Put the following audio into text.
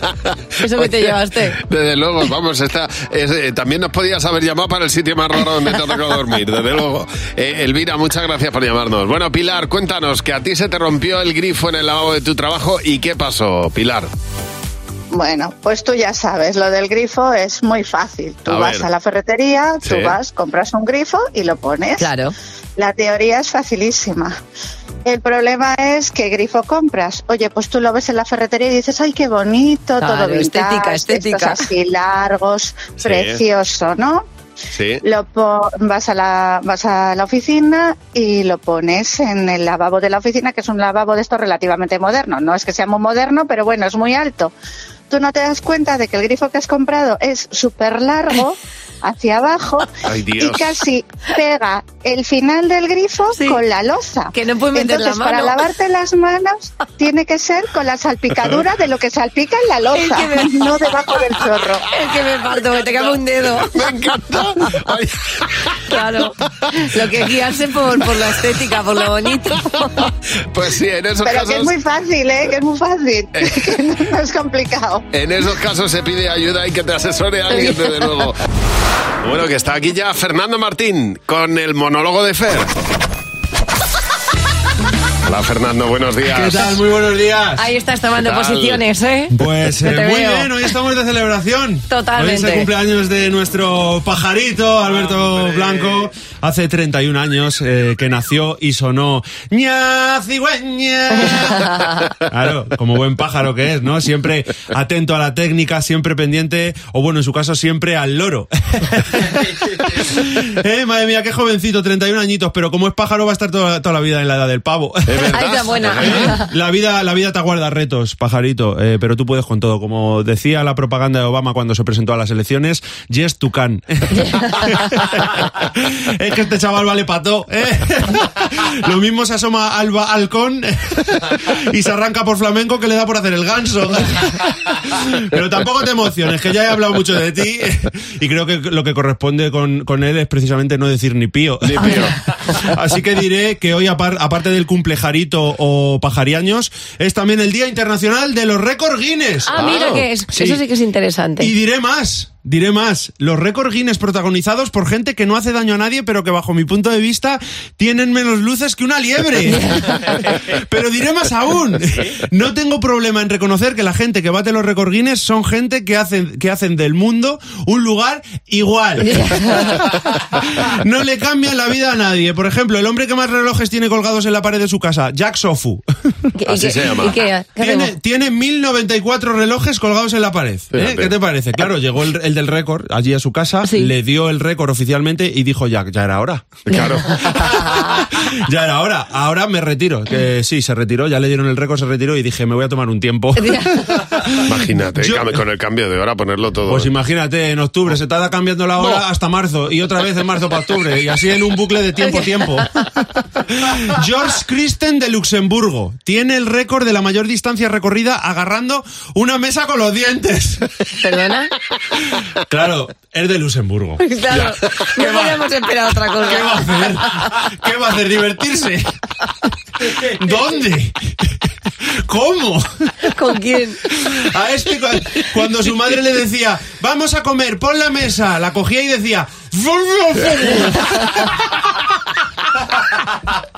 Eso que te Oye, llevaste. Desde luego, vamos, está, es, eh, también nos podías haber llamado para el sitio más raro donde te tocó dormir, desde luego. Eh, Elvira, muchas gracias por llamarnos. Bueno, Pilar, cuéntanos que a ti se te rompió el grifo en el lavabo de tu trabajo y qué pasó, Pilar. Bueno, pues tú ya sabes, lo del grifo es muy fácil. Tú A vas ver. a la ferretería, tú Sí. vas, compras un grifo y lo pones. Claro. La teoría es facilísima. El problema es qué grifo compras. Oye, pues tú lo ves en la ferretería y dices, ay, qué bonito, todo Claro, estética, vintage, estética. estos así largos, precioso, ¿no? Sí. Lo po- vas a la vas a la oficina y lo pones en el lavabo de la oficina, que es un lavabo de estos relativamente moderno. No es que sea muy moderno, pero bueno, es muy alto. Tú no te das cuenta de que el grifo que has comprado es súper largo hacia abajo Ay, Dios. y casi pega el final del grifo con la loza. Que no puedes meter la Entonces, para mano. lavarte las manos tiene que ser con la salpicadura de lo que salpica en la Es loza, que me- no debajo del chorro. Es que me parto, que te cabe un dedo. Me encanta. Claro. Lo que guiarse por, por la estética, por lo bonito. Pues sí, en esos Pero casos... que es muy fácil, ¿eh? Que es muy fácil. Que no- no es complicado. En esos casos se pide ayuda y que te asesore alguien, desde luego. Bueno, que está aquí ya Fernando Martín con el monólogo de Fer. Hola, Fernando, buenos días. ¿Qué tal? Muy buenos días. Ahí estás tomando ¿Qué tal? posiciones, ¿eh? Pues Que eh, te muy veo. bien, hoy estamos de celebración. Hoy es Totalmente. el cumpleaños de nuestro pajarito, Alberto Blanco. Hace 31 años eh, que nació y sonó ña cigüeña. Claro, como buen pájaro que es, ¿no? Siempre atento a la técnica, siempre pendiente, o bueno, en su caso, siempre al loro. eh, madre mía, qué jovencito, 31 añitos, pero como es pájaro va a estar toda, toda la vida en la edad del pavo. Ahí está buena. La vida, la vida te guarda retos, pajarito, eh, pero tú puedes con todo. Como decía la propaganda de Obama cuando se presentó a las elecciones, yes, tú can. es que este chaval vale pato. Lo mismo se asoma al ba- halcón y se arranca por flamenco que le da por hacer el ganso. Pero tampoco te emociones, que ya he hablado mucho de ti y creo que lo que corresponde con, con él es precisamente no decir ni pío. Así que diré que hoy, apar- aparte del cumplejarito o pajariaños, es también el Día Internacional de los Récords Guinness. Ah, mira que es. Eso sí que es interesante. Y diré más. Diré más, los récord Guinness protagonizados por gente que no hace daño a nadie, pero que bajo mi punto de vista tienen menos luces que una liebre. pero diré más aún, no tengo problema en reconocer que la gente que bate los récord Guinness son gente que hacen, que hacen del mundo un lugar igual. No le cambian la vida a nadie. Por ejemplo, el hombre que más relojes tiene colgados en la pared de su casa, Jack Sofu. Así se llama. Tiene, tiene 1094 relojes colgados en la pared. ¿eh? Fíjate. ¿Qué te parece? Claro, llegó el, el del récord allí a su casa, le dio el récord oficialmente y dijo Jack, ya era hora. Claro. ya era hora. Ahora me retiro. Que sí, se retiró, ya le dieron el récord, se retiró y dije, me voy a tomar un tiempo. Imagínate, cam- con el cambio de hora ponerlo todo. Pues imagínate, en octubre se está cambiando la hora hasta marzo y otra vez en marzo para octubre y así en un bucle de tiempo a tiempo. George Christen de Luxemburgo tiene el récord de la mayor distancia recorrida agarrando una mesa con los dientes. ¿Perdona? Claro, es de Luxemburgo. Claro, no podíamos esperar otra cosa. ¿Qué va a hacer? ¿Qué va a hacer? ¿Divertirse? ¿Dónde? ¿Cómo? ¿Con quién? A este, cu- cuando su madre le decía, vamos a comer, pon la mesa, la cogía y decía,